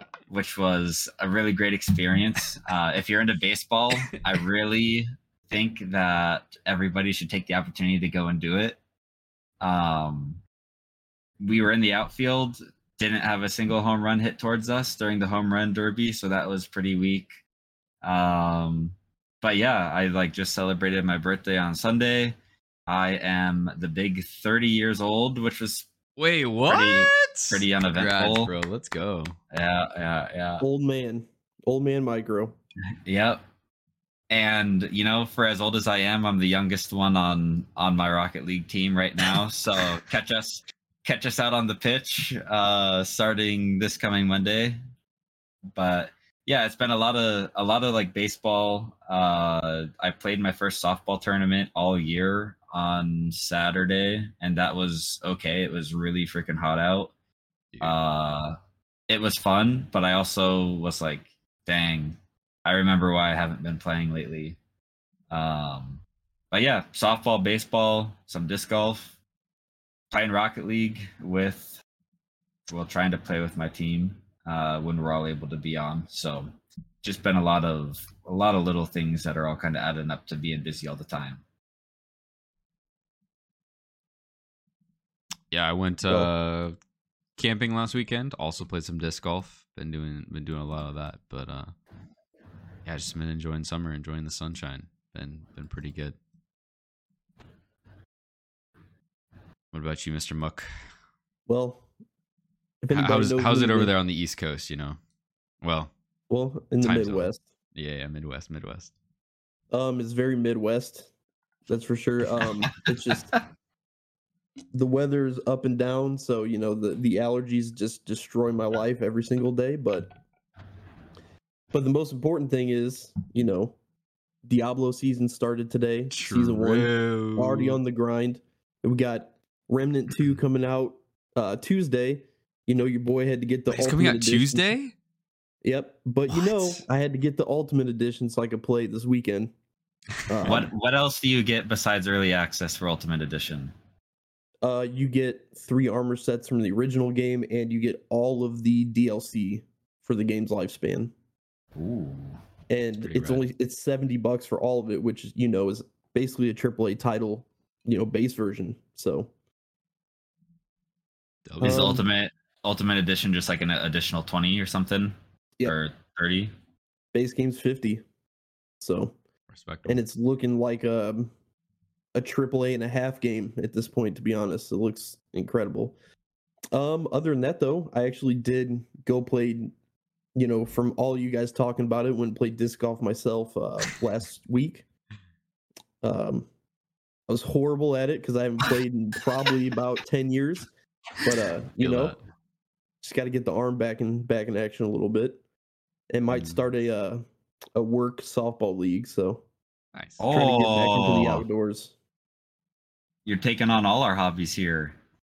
which was a really great experience. Uh, if you're into baseball, I really think that everybody should take the opportunity to go and do it. Um, we were in the outfield, didn't have a single home run hit towards us during the home run derby, so that was pretty weak. Um, but yeah, I like just celebrated my birthday on Sunday. I am the big 30 years old, which was Wait, what? pretty Congrats, uneventful. bro. Let's go. yeah, yeah, yeah. Old man, old man micro. Yep. And you know, for as old as I am, I'm the youngest one on on my Rocket League team right now. So catch us catch us out on the pitch uh starting this coming Monday. But yeah, it's been a lot of a lot of like baseball. Uh I played my first softball tournament all year on Saturday and that was okay. It was really freaking hot out. Uh it was fun, but I also was like, dang, I remember why I haven't been playing lately. Um, but yeah, softball, baseball, some disc golf, playing Rocket League with, well, trying to play with my team uh, when we're all able to be on. So just been a lot of a lot of little things that are all kind of adding up to being busy all the time. yeah, I went uh, camping last weekend. Also played some disc golf. Been doing been doing a lot of that, but uh, yeah, just been enjoying summer, enjoying the sunshine. Been been pretty good. What about you, Mister Muck? Well, if H- anybody How's how's it over there on the East Coast? You know, well, Well, in the Time zone. Midwest, yeah, yeah, Midwest, Midwest. um, it's very Midwest. That's for sure. Um, it's just the weather's up and down, so you know the the allergies just destroy my life every single day. But but the most important thing is, you know, Diablo season started today. Season one already on the grind. We got Remnant Two coming out uh Tuesday. You know, your boy had to get the. It's coming out Edition. Tuesday. Yep, but you know, I had to get the Ultimate Edition so I could play it this weekend. Uh, what what else do you get besides early access for Ultimate Edition? Uh, you get three armor sets from the original game, and you get all of the DLC for the game's lifespan. Ooh. And it's rad. only it's seventy bucks for all of it, which you know is basically a AAA title, you know, base version. So Dope. Is the Um, Ultimate Ultimate Edition just like an additional 20 or something? Yep. Or 30? base game's fifty. So Respectable. and it's looking like a a triple A and a half game at this point. To be honest, it looks incredible. Um, other than that, though, I actually did go play. You know, from all you guys talking about it, went and played disc golf myself uh, last week. Um, I was horrible at it because I haven't played in probably about ten years. But uh, you know, that. just got to get the arm back in back in action a little bit, and might Mm. start a uh, a work softball league. So nice. Oh. trying to get back into the Oh. outdoors. You're taking on all our hobbies here.